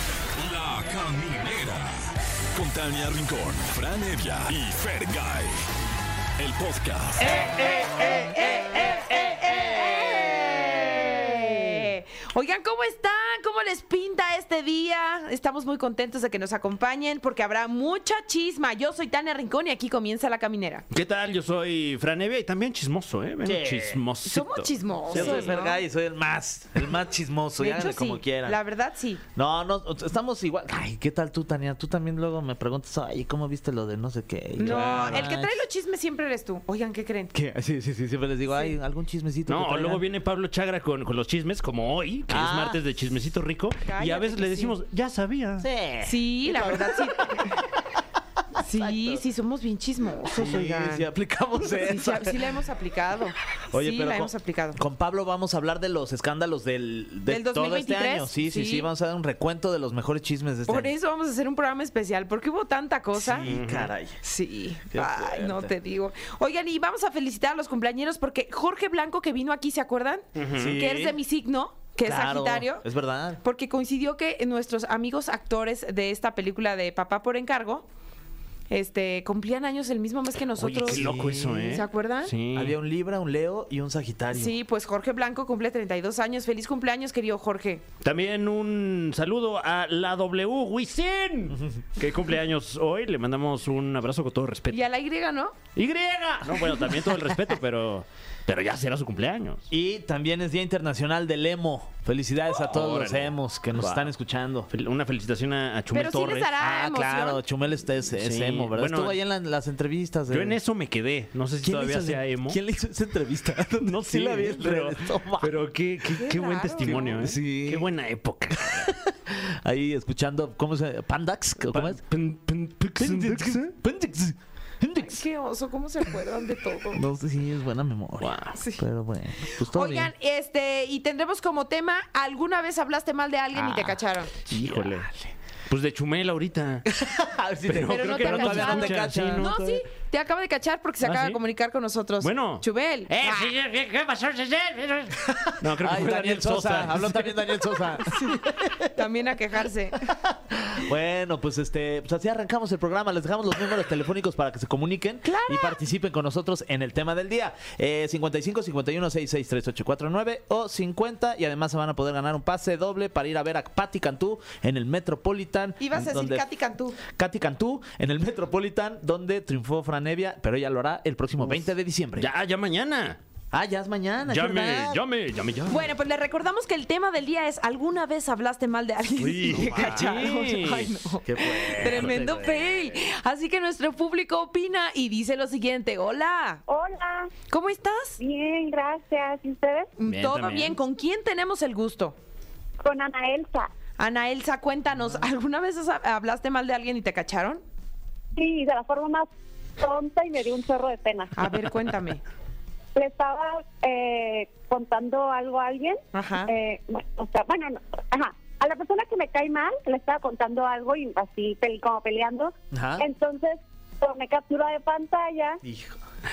La caminera. Con Tania Rincón, Fran Evia y Fer El podcast. ¡Eh! Oigan, ¿cómo están? ¿Cómo les pinta este día? Estamos muy contentos de que nos acompañen porque habrá mucha chisma. Yo soy Tania Rincón y aquí comienza La Caminera. ¿Qué tal? Yo soy Fran Evia y también chismoso, ¿eh? Vengo Sí. chismosito. Somos chismosos, Yo soy ¿no? Fergay y soy el más, el más chismoso, De y hecho, háganle sí. como quieran. La verdad, sí. No, no, estamos igual. Ay, ¿qué tal tú, Tania? Tú también luego me preguntas, ay, ¿cómo viste lo de no sé qué? Y "Ah, No, claro, el que ay, trae los chismes siempre eres tú. Oigan, ¿qué creen? ¿qué? Sí, sí, sí, siempre les digo, ay, algún chismecito. que No, traigan?" luego viene Pablo Chagra con, con los chismes, como hoy, que Ah. es martes de chismecito rico. y Cállate a veces que le sí. decimos, ya sabía. Sí. Sí, la verdad, sí. Sí, sí, somos bien chismosos, Sí, oigan. sí, aplicamos Sí, eso. sí, sí la hemos aplicado. sí, la con- hemos aplicado. Con Pablo vamos a hablar de los escándalos del, de Del todo este 2023, año. Sí, sí, sí. sí, vamos a dar un recuento de los mejores chismes de este Por año. eso vamos a hacer un programa especial, porque hubo tanta cosa. Sí, caray. Sí, Qué ay, no fuerte. te digo. Oigan, y vamos a felicitar a los cumpleañeros porque Jorge Blanco que vino aquí, ¿se acuerdan? Sí. Que es de mi signo, que es Claro, Sagitario. Es verdad. Porque coincidió que nuestros amigos actores de esta película de Papá por encargo, este, cumplían años el mismo mes que Oye, nosotros. qué loco eso, ¿eh? ¿Se acuerdan? Sí. Había un Libra, un Leo y un Sagitario. Sí, pues Jorge Blanco cumple 32 años. Feliz cumpleaños, querido Jorge. También un saludo a la W, Wisin, que cumple años hoy. Le mandamos un abrazo con todo respeto. Y a la Y, ¿no? ¡Y! No, bueno, también todo el respeto, pero, pero ya será su cumpleaños. Y también es Día Internacional del Emo. Felicidades a todos los Órale. emos que nos Wow. están escuchando. Fel- Una felicitación a, a Chumel Pero sí les Torres. dará- Ah, Ah, emoción. claro, Chumel este es, es Sí, emo, ¿verdad? bueno, Estuvo ahí en la- las entrevistas. Yo de- en eso me quedé. No sé si ¿Quién le todavía hizo sea ese- emo. ¿Quién le hizo esa entrevista? No sí sé, la vi en pero, redes, toma. pero qué, qué, qué buen raro. testimonio, ¿eh? Sí. Qué buena época. Ahí escuchando, ¿cómo se Pandax, ¿cómo es? Pen- pen- pixen- pixen. Pandax. Pandax. Qué oso, ¿cómo se acuerdan de todo? No sé si es buena memoria. Wow. Sí. Pero bueno, pues todo Oigan, bien. este, y tendremos como tema, ¿alguna vez hablaste mal de alguien y te Ah. cacharon? Híjole. Pues de Chumel ahorita. A ver si te- Pero Pero no creo te que todavía no te cachan. cachan. No, pues. No, sí, te acaba de cachar porque se ¿Ah, acaba de sí? comunicar con nosotros. Bueno. Chubel. Eh, Ah, sí, ¿qué, qué pasó? Sí, sí, sí. No, creo que Ay, fue Daniel Sosa. Habló Sí. también Daniel Sosa. También a quejarse. Bueno, pues este, pues así arrancamos el programa. Les dejamos los números telefónicos para que se comuniquen y participen con nosotros en el tema del día. Eh, 55 51 66 38 49 o 50 y además se van a poder ganar un pase doble para ir a ver a Patti Cantú en el Metropolitan. Ibas a decir donde- Katy Cantú. Katy Cantú en el Metropolitan donde triunfó Franevia, pero ella lo hará el próximo 20 de diciembre. Ya, ya mañana. Ah, ya es mañana. es Llame, verdad. llame, llame, ya. Bueno, pues le recordamos que el tema del día es ¿alguna vez hablaste mal de alguien Sí, y te no cacharon? manches. Ay, no. Qué fuerte, Tremendo güey. fail. Así que nuestro público opina y dice lo siguiente. Hola, Hola, ¿cómo estás? bien, gracias. ¿Y ustedes? Bien, Todo también. bien. ¿Con quién tenemos el gusto? Con Ana Elsa. Ana Elsa, cuéntanos, Ah. ¿alguna vez has- hablaste mal de alguien y te cacharon? Sí, de la forma más tonta y me dio un chorro de pena. A ver, cuéntame. Le estaba eh, contando algo a alguien. Ajá. eh, o sea, bueno, no, ajá. A la persona que me cae mal, le estaba contando algo y así pele- como peleando. Ajá. Entonces, tomé captura de pantalla Hijo.